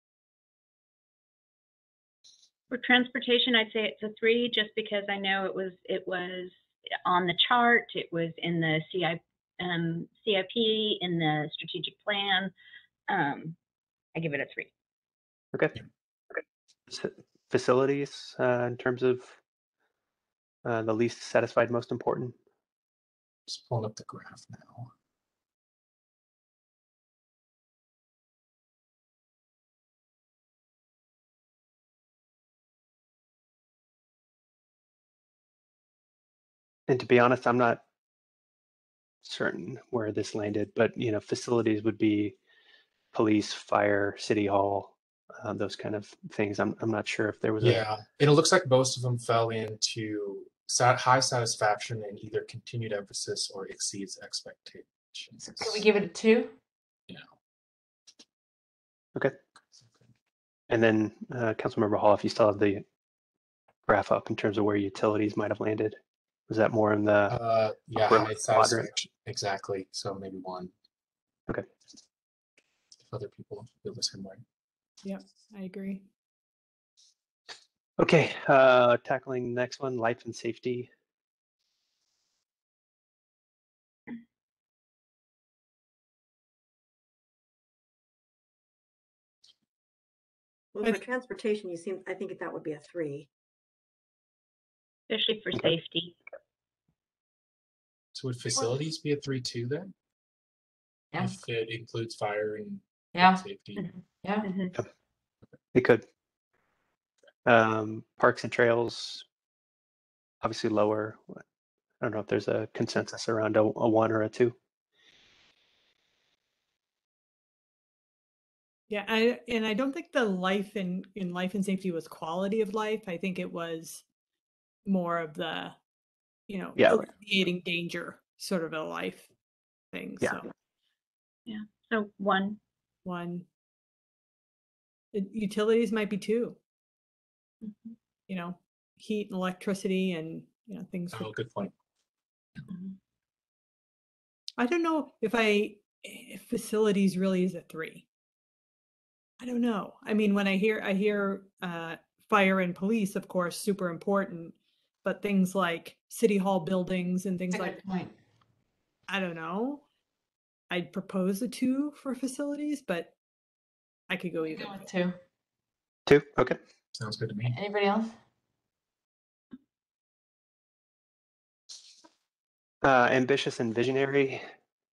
For transportation, I'd say it's a three, just because I know it was, it was on the chart, it was in the CI, um, CIP, in the strategic plan. Um, I give it a three. Okay. S- Facilities, uh, in terms of uh, the least satisfied, most important. Just pulling up the graph now. And to be honest, I'm not certain where this landed, but you know, facilities would be police, fire, city hall, uh, those kind of things. I'm I'm not sure if there was a Yeah, and it looks like most of them fell into sat- high satisfaction and either continued emphasis or exceeds expectations. Can we give it a two? Yeah. okay. And then uh, Councilmember Hall, if you still have the graph up in terms of where utilities might have landed, was that more in the Uh, yeah, upper high quadrant? satisfaction. Exactly. So maybe one. Okay. If other people feel the same way. Yep, I agree. Okay, uh, tackling the next one, life and safety. well, I for transportation, you seem, I think that would be a three. Especially for Okay. safety. So would facilities be a three two then? Yeah. If it includes fire and Yeah. safety. Yeah. Mhm. It could. Um, parks and trails, obviously lower. I don't know if there's a consensus around a, a one or a two. Yeah, I, and I don't think the life in in life and safety was quality of life. I think it was more of the, you know, Yeah. alleviating danger sort of a life thing. Yeah. So Yeah, so one. One utilities might be two. Mhm. You know, heat and electricity and you know things. Oh, good point. Mhm. I don't know if I if facilities really is a three. I don't know. I mean, when I hear I hear uh, fire and police, of course, super important, but things like city hall buildings and things like point. I don't know. I'd propose a two for facilities, but I could go either. Go with two. Two, okay. Sounds good to me. Anybody else? Uh, ambitious and visionary.